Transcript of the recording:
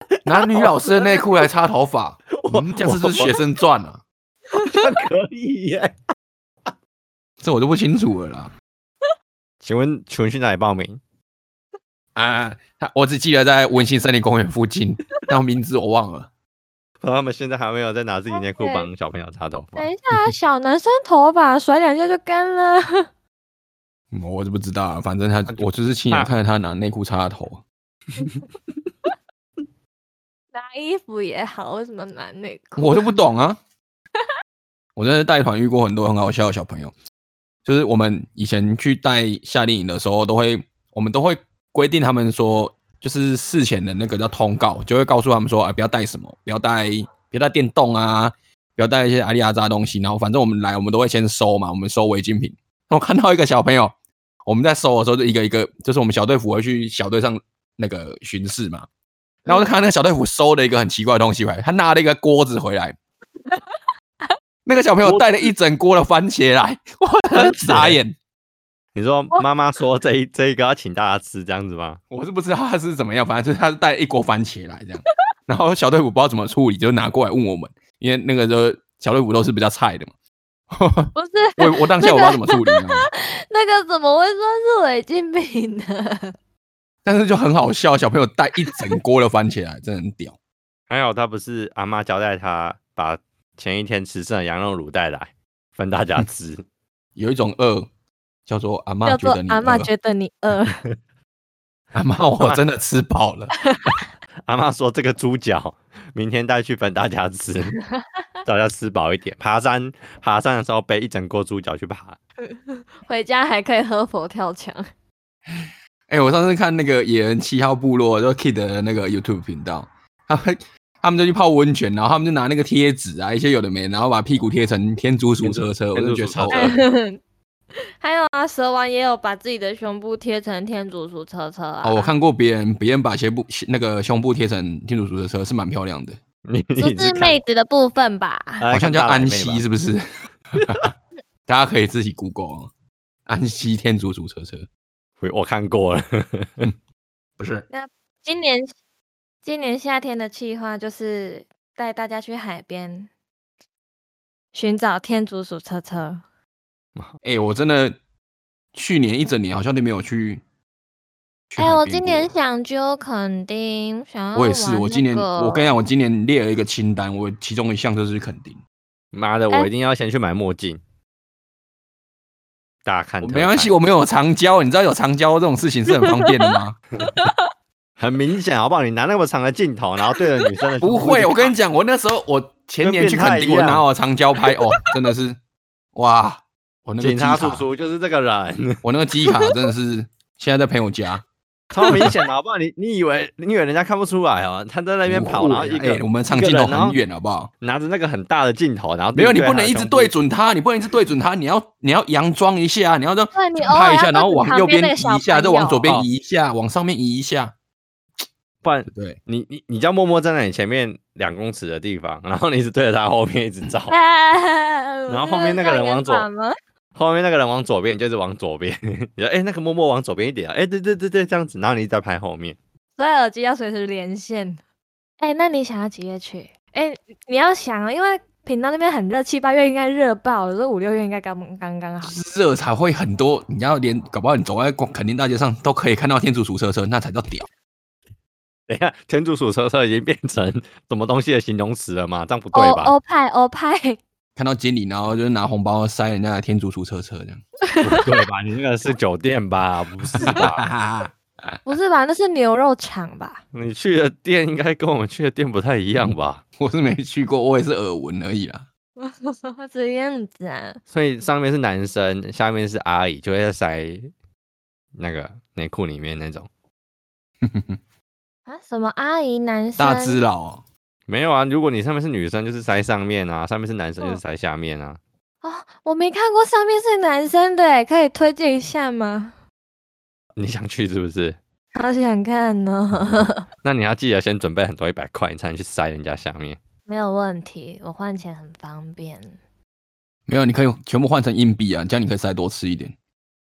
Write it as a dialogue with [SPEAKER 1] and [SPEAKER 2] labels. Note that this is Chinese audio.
[SPEAKER 1] 拿女老师的内裤来擦 头发，
[SPEAKER 2] 我
[SPEAKER 1] 嗯这样是不是学生赚啊了、
[SPEAKER 2] 可以耶。
[SPEAKER 1] 这我就不清楚了啦。
[SPEAKER 2] 请问，请问去哪里报名？
[SPEAKER 1] 啊，他我只记得在文心森林公园附近， 但名字我忘了。
[SPEAKER 2] 不然他们现在还没有在拿自己内裤
[SPEAKER 3] OK
[SPEAKER 2] 帮小朋友擦头发
[SPEAKER 3] 等。一下啊，小男生头发甩两下就干了。
[SPEAKER 1] 嗯我就不知道啊，反正他我就是亲眼看着他拿内裤擦头。
[SPEAKER 3] 拿衣服也好，为什么拿内裤？
[SPEAKER 1] 我就不懂啊。我真的带团遇过很多很好笑的小朋友，就是我们以前去带夏令营的时候，都会我们都会规定他们说，就是事前的那个叫通告，就会告诉他们说，啊，不要带什么，不要带，不要带电动啊，不要带一些阿里阿扎东西。然后反正我们来，我们都会先收嘛，我们收违禁品。我看到一个小朋友，我们在收的时候就一个一个，就是我们小队服会去小队上那个巡视嘛，然后我就看到那个小队服收了一个很奇怪的东西回来，他拿了一个锅子回来， 那个小朋友带了一整锅的番茄来，我很傻眼，
[SPEAKER 2] 你说妈妈说这一这一个要请大家吃这样子吗？
[SPEAKER 1] 我是不知道他是怎么样，反正就是他是带了一锅番茄来这 样，然后小队服不知道怎么处理，就拿过来问我们，因为那个时候小队服都是比较菜的嘛，
[SPEAKER 3] 不是
[SPEAKER 1] 我我 当下我不知道怎么处理，你知道吗
[SPEAKER 3] 那个怎么会算是违禁品呢？
[SPEAKER 1] 但是就很好笑，小朋友带一整锅的番茄来，真的很屌。
[SPEAKER 2] 还好他不是阿妈交代他把前一天吃剩的羊肉卤带来分大家吃。
[SPEAKER 1] 有一种饿叫做阿妈
[SPEAKER 3] 叫
[SPEAKER 1] 觉
[SPEAKER 3] 做
[SPEAKER 1] 得你
[SPEAKER 3] 阿
[SPEAKER 1] 妈
[SPEAKER 3] 嬷觉得你 饿，
[SPEAKER 1] 阿妈我 真的吃饱了，
[SPEAKER 2] 阿妈说这个猪脚明天带去分大家 吃，大家吃饱一点。爬山爬山的时候背一整锅猪脚去爬，
[SPEAKER 3] 回家还可以喝佛跳 墙。
[SPEAKER 1] 哎、我上次看那个野人七号部落，就 Kid 的那个 YouTube 频道，他们他们就去泡温泉，然后他们就拿那个贴纸啊，一些有的没，然后把屁股贴成天竺鼠车车，我
[SPEAKER 2] 天竺
[SPEAKER 1] 就觉得超恶
[SPEAKER 2] 天竺鼠车
[SPEAKER 1] 心。
[SPEAKER 3] 还有啊，蛇丸也有把自己的胸部贴成天竺鼠车车啊。
[SPEAKER 1] 哦，我看过别人别人把鞋部那个胸部贴成天竺鼠车车，是蛮漂亮的，
[SPEAKER 2] 你
[SPEAKER 3] 这
[SPEAKER 2] 你
[SPEAKER 3] 是
[SPEAKER 2] 看哎
[SPEAKER 3] 妹子的部分吧？
[SPEAKER 2] 好
[SPEAKER 1] 好像叫安息，
[SPEAKER 2] 吧？
[SPEAKER 1] 是不是？ 大家可以自己 Google 啊安息天竺鼠车车，
[SPEAKER 2] 我我看过了，
[SPEAKER 1] 不是
[SPEAKER 3] 今年今年夏天的计划就是带大家去海边寻找天竺鼠车车。
[SPEAKER 1] 哎、我真的去年一整年好像都没有去。去
[SPEAKER 3] 哎、
[SPEAKER 1] 海
[SPEAKER 3] 我
[SPEAKER 1] 边
[SPEAKER 3] 今
[SPEAKER 1] 过
[SPEAKER 3] 年想揪垦丁，想要
[SPEAKER 1] 我也是，
[SPEAKER 3] 玩
[SPEAKER 1] 我
[SPEAKER 3] 那
[SPEAKER 1] 今年
[SPEAKER 3] 个
[SPEAKER 1] 我跟你讲，我今年列了一个清单，我其中一项就是垦丁。
[SPEAKER 2] 妈的，
[SPEAKER 3] 哎
[SPEAKER 2] 我一定要先去买墨镜，大看
[SPEAKER 1] 我
[SPEAKER 2] 特
[SPEAKER 1] 没关系，
[SPEAKER 2] 看
[SPEAKER 1] 我们有长焦，你知道有长焦这种事情是很方便 的吗？
[SPEAKER 2] 很明显，好不好？你拿那么长的镜头，然后对着女生的
[SPEAKER 1] 不会，我跟你讲，我那时候我前年去垦
[SPEAKER 2] 跟变态一
[SPEAKER 1] 丁，我
[SPEAKER 2] 样
[SPEAKER 1] 拿我长焦拍，哦，真的是哇，我那个
[SPEAKER 2] 警
[SPEAKER 1] 机
[SPEAKER 2] 察
[SPEAKER 1] 卡，
[SPEAKER 2] 叔叔就是这个人，
[SPEAKER 1] 我那个机卡真的是现在在朋友家，
[SPEAKER 2] 超明显的，好不好？你你以为你以为人家看不出来哦？他在那边跑，
[SPEAKER 1] 不会
[SPEAKER 2] 然
[SPEAKER 1] 啊
[SPEAKER 2] 后一个、
[SPEAKER 1] 哎我们长
[SPEAKER 2] 一个
[SPEAKER 1] 镜头
[SPEAKER 2] 人然
[SPEAKER 1] 很
[SPEAKER 2] 后
[SPEAKER 1] 远，好不好？
[SPEAKER 2] 拿着那个很大的镜头，然后
[SPEAKER 1] 没有，你
[SPEAKER 2] 对
[SPEAKER 1] 不
[SPEAKER 2] 他
[SPEAKER 1] 能
[SPEAKER 2] 的
[SPEAKER 1] 一直
[SPEAKER 2] 胸部
[SPEAKER 1] 对，准它，你不能一直对准它，你要你要佯装一下，你要这样
[SPEAKER 3] 对你偶尔
[SPEAKER 1] 拍一
[SPEAKER 3] 要
[SPEAKER 1] 下，
[SPEAKER 3] 对
[SPEAKER 1] 然后
[SPEAKER 3] 准
[SPEAKER 1] 往
[SPEAKER 3] 旁
[SPEAKER 1] 右
[SPEAKER 3] 边那个
[SPEAKER 1] 边
[SPEAKER 3] 小
[SPEAKER 1] 移一下，再
[SPEAKER 3] 朋
[SPEAKER 1] 往
[SPEAKER 3] 友
[SPEAKER 1] 左边
[SPEAKER 2] 哦
[SPEAKER 1] 移一下，往上面移一下，
[SPEAKER 2] 不然
[SPEAKER 1] 对。
[SPEAKER 2] 你你你叫默默站在你前面两公尺的地方，然后你一直对着他后面一直照，
[SPEAKER 3] 哎然
[SPEAKER 2] 后后面那个人往左
[SPEAKER 3] 吗？
[SPEAKER 2] 后面那个人往左边你就是往左边， 你说哎、那个默默往左边一点啊，哎、对对对对，这样子，然后你一直在拍后面。
[SPEAKER 3] 所以耳机要随时连线。哎、那你想要几月去？哎、你要想哦，因为频道那边很热，七八月应该热爆了，所以五六月应该刚刚刚好。
[SPEAKER 1] 热才会很多，你要连搞不好你走在广垦丁大街上都可以看到天竺鼠车车，那才叫屌。
[SPEAKER 2] 等一下，天竺鼠车车已经变成什么东西的形容词了吗？这样不对吧？
[SPEAKER 3] 欧哦派欧派，
[SPEAKER 1] 看到经理，然后就是拿红包塞人家的天竺鼠车车这样。
[SPEAKER 2] 不对吧？你那个是酒店吧？不是吧？
[SPEAKER 3] 不是吧？那是牛肉场吧？
[SPEAKER 2] 你去的店应该跟我们去的店不太一样吧？
[SPEAKER 1] 我是没去过，我也是耳闻而已啦。
[SPEAKER 3] 这样子啊？
[SPEAKER 2] 所以上面是男生，下面是阿姨，就会塞那个内裤里面那种。
[SPEAKER 3] 啊，什么阿姨男生？
[SPEAKER 1] 大只佬哦，
[SPEAKER 2] 没有啊，如果你上面是女生，就是塞上面啊；上面是男生，就是
[SPEAKER 3] 嗯
[SPEAKER 2] 塞下面啊。
[SPEAKER 3] 哦，我没看过上面是男生的欸，可以推荐一下吗？
[SPEAKER 2] 你想去是不是？
[SPEAKER 3] 好想看哦，
[SPEAKER 2] 那你要记得先准备很多一百块，你才能去塞人家下面。
[SPEAKER 3] 没有问题，我换钱很方便。
[SPEAKER 1] 没有，你可以全部换成硬币啊，这样你可以塞多吃一点。